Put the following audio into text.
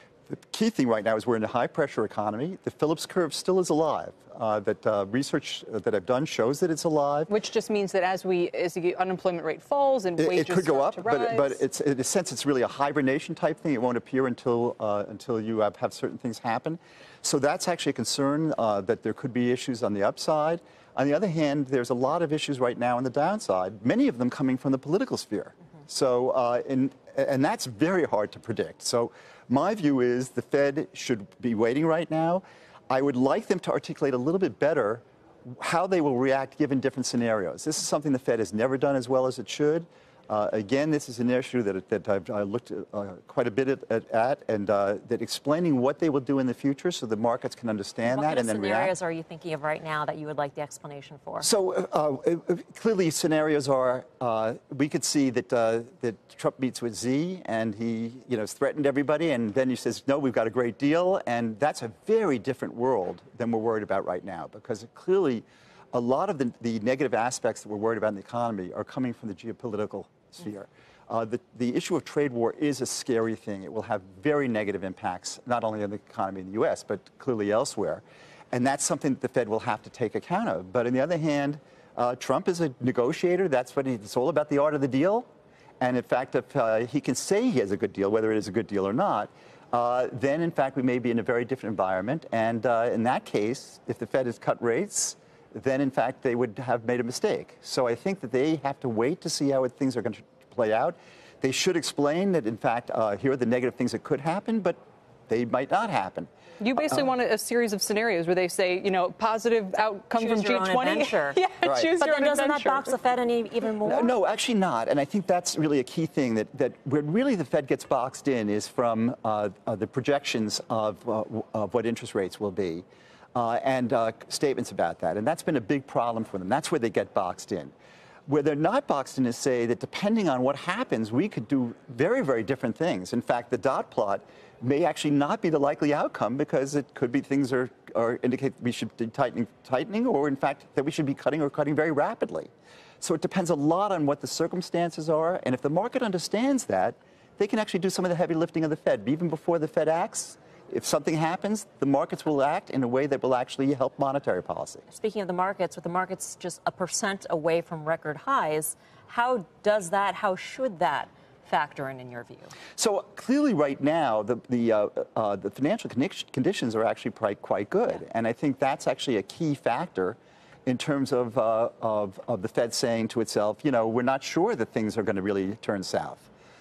the key thing right now is we're in a high pressure economy. The Phillips curve still is alive. Uh, that uh, research that I've done shows that it's alive. Which just means that as we as the unemployment rate falls and it, wages it could go up, but but it's in a sense it's really a hibernation type thing. It won't appear until uh, until you have, have, certain things happen. So that's actually a concern uh, that there could be issues on the upside. On the other hand, there's a lot of issues right now on the downside. Many of them coming from the political sphere. Mm -hmm. So uh, in, and that's very hard to predict. So my view is the Fed should be waiting right now. I would like them to articulate a little bit better how they will react given different scenarios. This is something the Fed has never done as well as it should. Uh, again, this is an issue that, that I've uh, looked at, uh, quite a bit at, at and uh, that explaining what they will do in the future so the markets can understand what that and then react. What scenarios are you thinking of right now that you would like the explanation for? So uh, uh, clearly, scenarios are we could see that that Trump meets with Xi and he, you know, threatened everybody, and then he says, "No, we've got a great deal," and that's a very different world than we're worried about right now because clearly a lot of the, the, negative aspects that we're worried about in the economy are coming from the geopolitical sphere. Uh, the, the, issue of trade war is a scary thing. It will have very negative impacts, not only on the economy in the U.S., but clearly elsewhere. And that's something that the Fed will have to take account of. But on the other hand, uh, Trump is a negotiator. That's what he, it's all about the art of the deal. And in fact, if uh, he can say he has a good deal, whether it is a good deal or not, uh, then in fact we may be in a very different environment. And uh, in that case, if the Fed has cut rates, then in fact they would have made a mistake. So I think that they have to wait to see how things are going to play out. They should explain that in fact uh, here are the negative things that could happen, but they might not happen. You basically uh, want a, a, series of scenarios where they say, you know, positive outcome from G20. yeah, right. choose but your then doesn't adventure. that box the Fed any even more? No, no, actually not. And I think that's really a key thing that, that where really the Fed gets boxed in is from uh, uh, the projections of, uh, of what interest rates will be uh, and uh, statements about that. And that's been a big problem for them. That's where they get boxed in. Where they're not boxed in is say that depending on what happens, we could do very, very different things. In fact, the dot plot may actually not be the likely outcome because it could be things are, are indicate we should be tightening, tightening, or in fact that we should be cutting or cutting very rapidly. So it depends a lot on what the circumstances are, and if the market understands that, they can actually do some of the heavy lifting of the Fed. Even before the Fed acts, if something happens, the markets will act in a way that will actually help monetary policy. Speaking of the markets, with the markets just a percent away from record highs, how does that, how should that factor in, in your view? So clearly, right now, the the, uh, uh, the financial conditions are actually quite quite good, yeah. and I think that's actually a key factor in terms of, uh, of, of the Fed saying to itself, you know, we're not sure that things are going to really turn south.